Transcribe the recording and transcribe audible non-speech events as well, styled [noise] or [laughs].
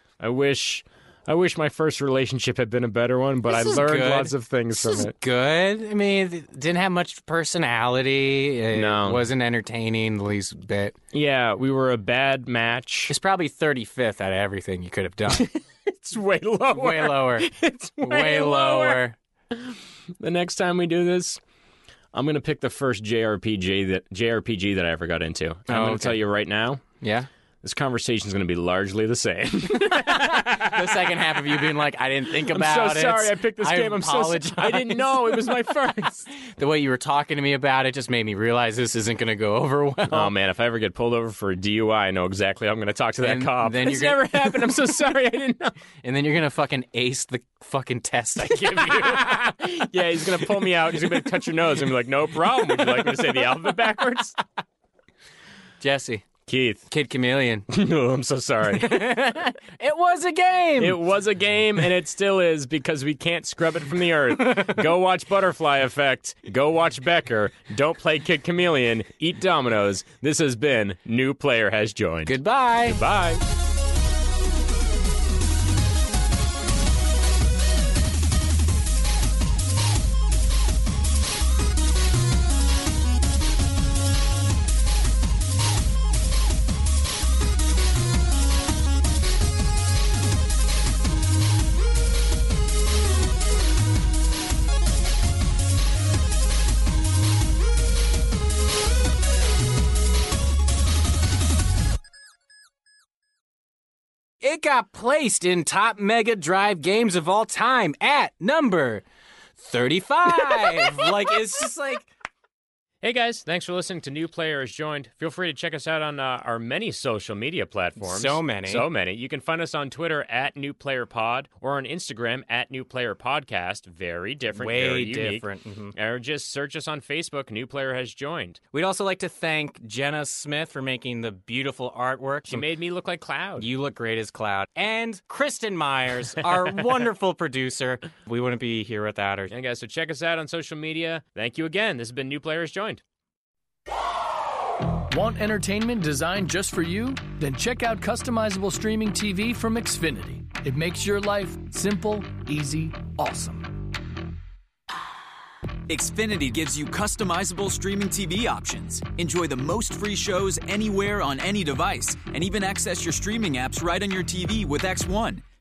I wish I wish my first relationship had been a better one, but This I is learned good. lots of things This is from it. good. I mean, it didn't have much personality. It No. wasn't entertaining the least bit. Yeah, we were a bad match. It's probably 35th out of everything you could have [laughs] done. It's way lower. way lower. It's way, way lower. The next time we do this, I'm gonna pick the first JRPG that JRPG that I ever got into. I'm gonna okay. tell you right now, Yeah. this conversation is gonna be largely the same. The second half of you being like, I didn't think [laughs] I'm about so it. sorry I picked this I game. I'm apologize. so sorry. I didn't know it was [laughs] my first. The way you were talking to me about it just made me realize this isn't going to go over well. [laughs] oh man, if I ever get pulled over for a DUI, I know exactly how I'm gonna talk to that And cop. then It's you're never gonna- happened. I'm [laughs] so sorry. I didn't know. And then you're going to fucking ace the fucking test I give you. [laughs] Yeah, he's gonna pull me out. He's gonna be like, touch your nose and be like, "No problem." Would you like me to say the alphabet backwards? Jesse, [laughs] Keith, Kid [laughs] Chameleon. no, Oh, I'm so sorry. It was a [laughs] game. It was a game, and it still is because we can't scrub it from the [laughs] earth. Go watch Butterfly Effect. Go watch Becker. Don't play Kid Chameleon. Eat Dominoes. This has been New Player Has Joined. Goodbye. Bye. It got placed in top Mega Drive games of all time at number [laughs] 35. like, it's just like. Hey guys, thanks for listening to New Player Has Joined. Feel free to check us out on uh, our many social media platforms. So many. So many. You can find us on Twitter at New Player Pod or on Instagram at New Player Podcast. Very different. Way very unique. Mm-hmm. different, mhm. Or just search us on Facebook, New Player Has Joined. We'd also like to thank Jenna Smith for making the beautiful artwork. She made me look like Cloud. You look great as Cloud. And Kristen Myers, our [laughs] wonderful producer. We wouldn't be here without her. Yeah, guys, so check us out on social media. Thank you again. This has been New Players Joined. Want entertainment designed just for you? Then check out customizable streaming TV from Xfinity. It makes your life simple, easy, awesome. Xfinity gives you customizable streaming TV options. Enjoy the most free shows anywhere on any device, and even access your streaming apps right on your TV with X1.